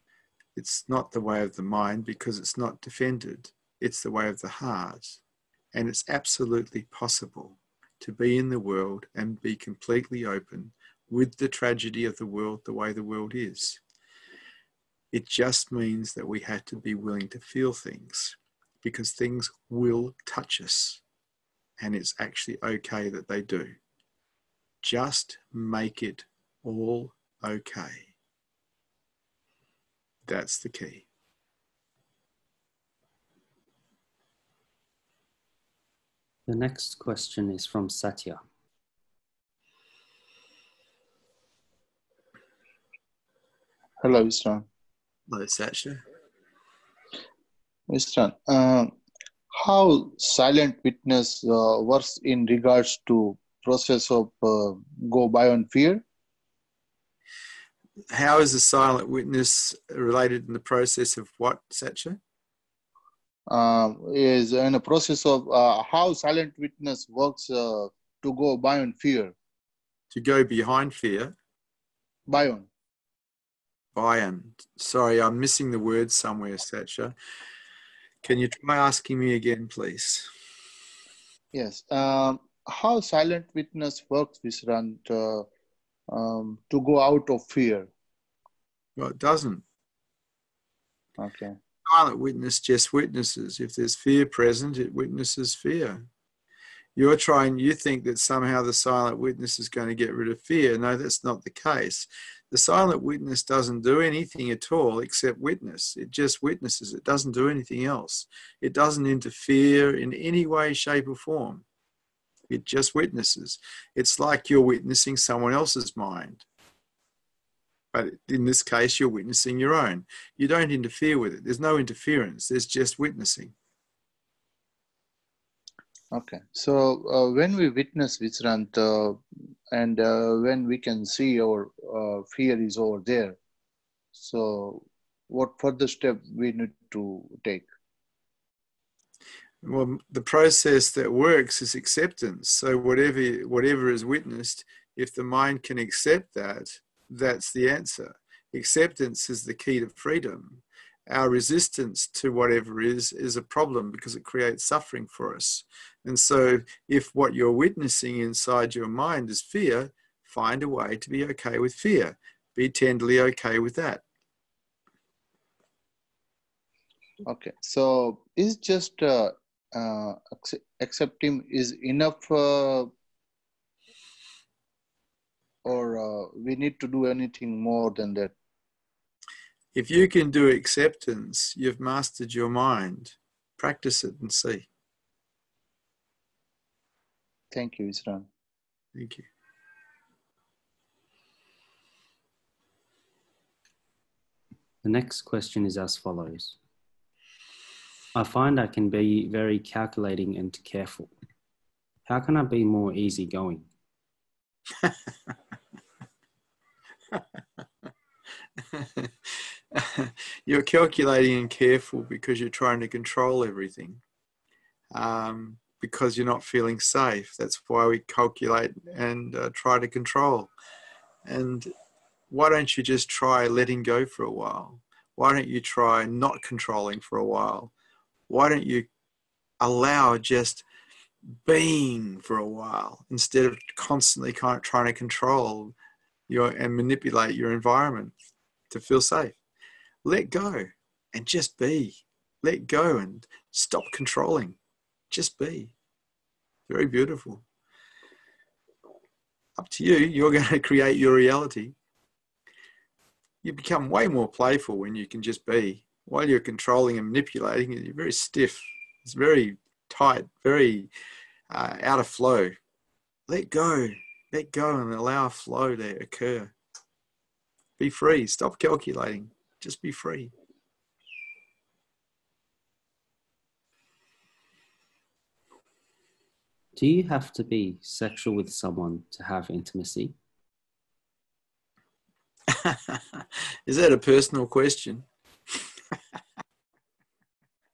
It's not the way of the mind because it's not defended. It's the way of the heart. And it's absolutely possible to be in the world and be completely open with the tragedy of the world the way the world is. It just means that we have to be willing to feel things because things will touch us and it's actually okay that they do. Just make it all okay. That's the key. The next question is from Satya. Hello, Mr. Hello, Satya. Mr. Um, how silent witness uh, works in regards to process of uh, go beyond fear how is the silent witness related in the process of what Satya um, is in a process of uh, how silent witness works uh, to go beyond fear to go behind fear beyond beyond sorry i'm missing the word somewhere Satya can you try asking me again, please? Yes. Um, how silent witness works, Vishrant, uh, um, to go out of fear? Well, it doesn't. Okay. Silent witness just witnesses. If there's fear present, it witnesses fear. You're trying, you think that somehow the silent witness is going to get rid of fear. No, that's not the case. The silent witness doesn't do anything at all except witness. It just witnesses. It doesn't do anything else. It doesn't interfere in any way, shape, or form. It just witnesses. It's like you're witnessing someone else's mind. But in this case, you're witnessing your own. You don't interfere with it. There's no interference. There's just witnessing. Okay. So uh, when we witness Vishrant, uh, and uh, when we can see our uh, fear is over there so what further step we need to take? Well the process that works is acceptance. So whatever whatever is witnessed if the mind can accept that that's the answer. Acceptance is the key to freedom. Our resistance to whatever is is a problem because it creates suffering for us and so, if what you're witnessing inside your mind is fear, find a way to be okay with fear. Be tenderly okay with that. Okay, so is just uh, uh, accepting is enough? Uh... or uh, we need to do anything more than that? If you can do acceptance, you've mastered your mind. Practice it and see. Thank you, Vishrant. Thank you. The next question is as follows I find I can be very calculating and careful. How can I be more easygoing? you're calculating and careful because you're trying to control everything. Um, because you're not feeling safe. That's why we calculate and uh, try to control. And why don't you just try letting go for a while? Why don't you try not controlling for a while? Why don't you allow just being for a while instead of constantly kind of trying to control your and manipulate your environment to feel safe? Let go and just be. Let go and stop controlling. Just be. Very beautiful. Up to you. You're going to create your reality. You become way more playful when you can just be. While you're controlling and manipulating, you're very stiff. It's very tight, very uh, out of flow. Let go. Let go and allow flow to occur. Be free. Stop calculating. Just be free. Do you have to be sexual with someone to have intimacy? Is that a personal question?